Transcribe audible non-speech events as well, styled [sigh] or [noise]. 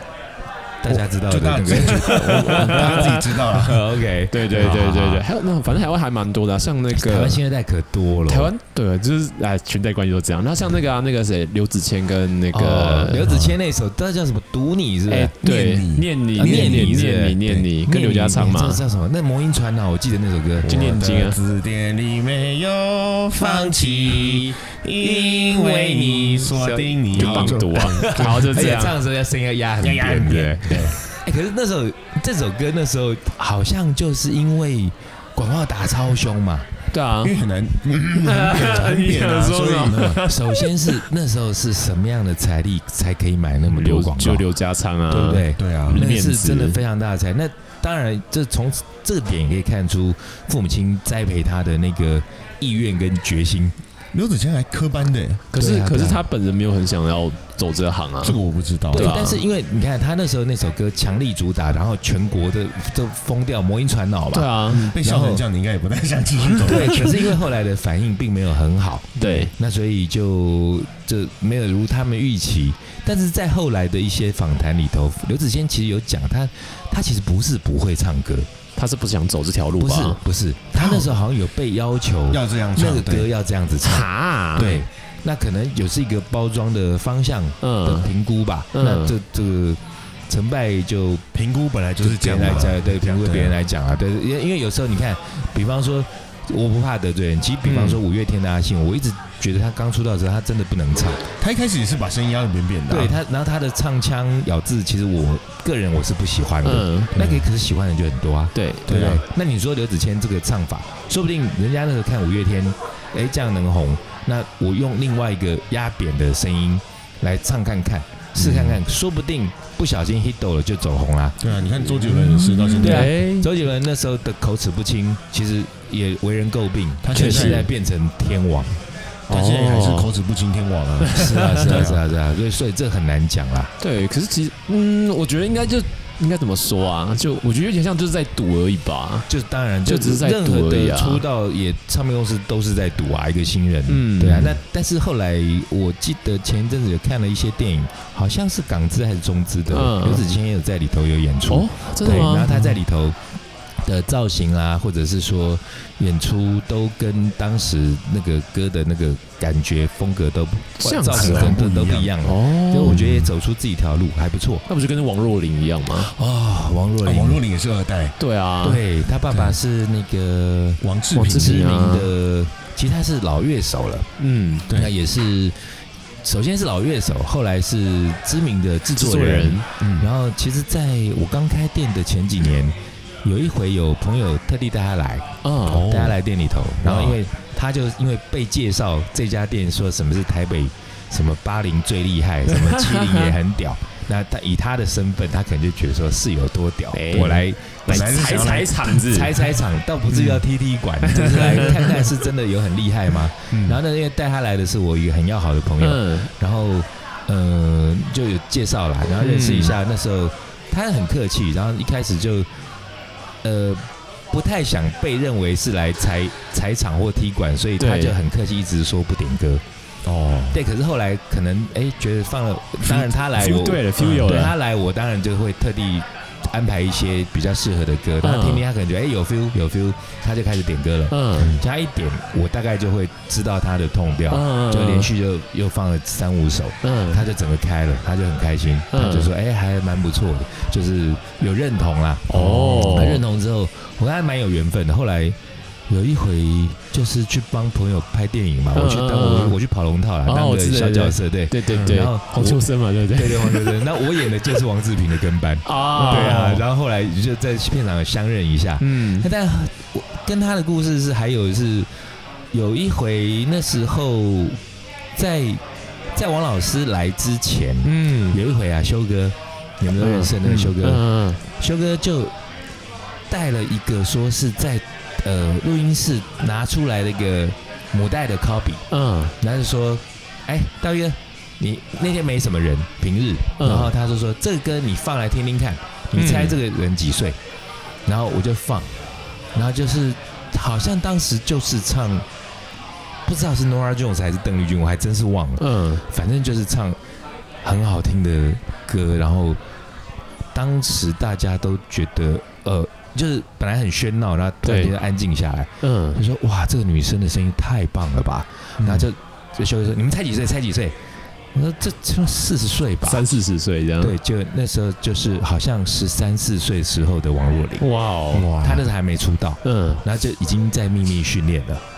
大家知道就的大那家自个己知道大家自己知道了。 ，OK，对对对对对，还有那反正台湾还蛮多的啊，像那台个湾新二代可多了，台湾对，就是哎，裙带关系都这样。那像那个啊，那个谁，刘子谦跟那哦个刘子谦那首，那叫什么？赌你是不哎是？，对，念你啊念你你是不念是你念你，念跟刘家昌这嘛，叫什么？那魔音传啊，我记得那首歌。就念经啊我的字典里没有放弃，因为你锁定你。就棒读啊，然后就而这且样，哎唱的时候要声音要压很要压很扁，对扁对。哎，可是那首这首歌那时候好像就是因为广告打超凶嘛，对啊因，为很难， [laughs] 很扁啊， [laughs] 你想说所以什么首先是那时候是什么样的财力才可以买那么多刘广告就？刘家昌啊，对不对？对啊，那面是子真的非常大的财。那当然，这从这点也可以看出父母亲栽培他的那个意愿跟决心。刘子谦还科班的，可是对啊可是对啊他本人没有很想要走这行啊这，个我不知道。对，对啊但是因为你看他那时候那首歌强力主打，然后全国的都疯掉，魔音传脑对嘛。啊，嗯被笑成这样，你应该也不太想继续走。对，可是因为后来的反应并没有很好，对，那所以就就没有如他们预期。但是在后来的一些访谈里头，刘子谦其实有讲他，他其实不是不会唱歌，他是不想走这条路不是吧？不是，他那时候好像有被要求要这样唱那个歌对要这样子唱，哈，对，那可能有是一个包装的方向的嗯，评估吧。嗯那这这个成败就评估本来就是这别样人嘛来讲，对，评估对啊别人来讲啊，对，因为因为有时候你看，比方说。我不怕得罪人，其实比方说五月天的阿信，我一直觉得他刚出道的时候，他真的不能唱，他一开始也是把声音压得扁扁的啊，对他，然后他的唱腔咬字，其实我个人我是不喜欢的，嗯，那个可是喜欢的人就很多啊，对，对不对啊对？那你说刘子谦这个唱法，说不定人家那时候看五月天，哎，这样能红，那我用另外一个压扁的声音来唱看看，试看看，说不定不小心 hit 到了就走红啦。对啊，你看周杰伦也是到现对在啊，哎周杰伦那时候的口齿不清，其实也为人诟病，他却现在现在变成天王。他现在还是口齿不清天王啊。是啊，是啊，是啊，是啊，所以所以这很难讲啦。对，可是其实，嗯，我觉得应该就应该怎么说啊？就我觉得有点像就是在赌而已吧。就当然就只是在任赌何而已啊的出道也唱片公司都是在赌啊，一个新人，嗯对啊。那但是后来我记得前一阵子有看了一些电影，好像是港资还是中资的，嗯刘子谦也有在里头有演出，哦，真的对，吗？然后他在里头的造型啊，或者是说演出，都跟当时那个歌的那个感觉风格都不这样子造型啊风格都不一样了。哦，所以我觉得也走出自己一条路，还不错那不就跟王若琳一样吗？哦。王若啊王若琳也是二代，对啊，对他爸爸是那个王志王平志哦知平名啊的，其实他是老乐手了，嗯，对那也是首先是老乐手，后来是知名的制制作作人。人，嗯然后其实在我刚开店的前几年，有一回有朋友特地带他来，哦，带他来店里头，然后因为他就因为被 [laughs] 介绍这家店说什么是台北。什么八零最厉害，什么七零也很屌，那他以他的身份，他可能就觉得说是有多屌，哎我来来本来是踩想踩来场子，踩踩场，倒不至于要踢踢 [laughs] 馆，就是来看看是真的有很厉害吗？嗯然后呢，因为带他来的是我一个很要好的朋友，嗯然后呃就有介绍啦，然后认识一嗯下。那时候他很客气，然后一开始就呃不太想被认为是来踩踩场或踢馆，所以他对就很客气，一直说不点歌。哦，对，可是后来可能哎觉得 [laughs] 放了，当然他来，feel 我对了，feel 啊嗯有对啊了，他来我当然就会特地。安排一些比较适合的嗯歌，然后听听他可能觉得哎、有 feel 有 feel，他就开始点歌了。嗯加一点，我大概就会知道他的痛调，嗯，就连续就又放了三五首，嗯，他就整个开了，他就很开心，嗯他就说：“哎、还蛮不错的，就是有认同啦。”哦他认同之后，我跟他蛮有缘分的。后来有一回就是去帮朋友拍电影嘛，嗯我去当嗯我嗯我去跑龙套啦，哦当我个知道小角色，对对对对，然后黄秋生嘛，对不对？对对，黄秋生。那我演的就是王志平的跟班，啊，对哦啊。，然后后来就在片场相认一下，嗯那但我跟他的故事是，还有是有一回那时候在在王老师来之前，嗯，有一回啊，修哥，你们都认识的那个修哥，嗯修哥就带了一个说是在呃录音室拿出来的一个母带的 copy，嗯然后就说，哎，大约你那天没什么人，平日，嗯然后他就说这个歌你放来听听看，你猜这个人几岁？然后我就放，然后就是好像当时就是唱，不知道是 Nora Jones 还是邓丽君，我还真是忘了，嗯反正就是唱很好听的歌，然后当时大家都觉得呃。就是本来很喧闹，然后突然对间安静下来，嗯就说：“哇，这个女生的声音太棒了吧！”然后就就修哥说：“你们猜几岁？猜几岁？”我说：“这就四十岁吧。三四十岁这”样，对，就那时候就是好像十三四岁时候的王若琳，哇哦，哇，她那时候还没出道，嗯然后就已经在秘密训练了。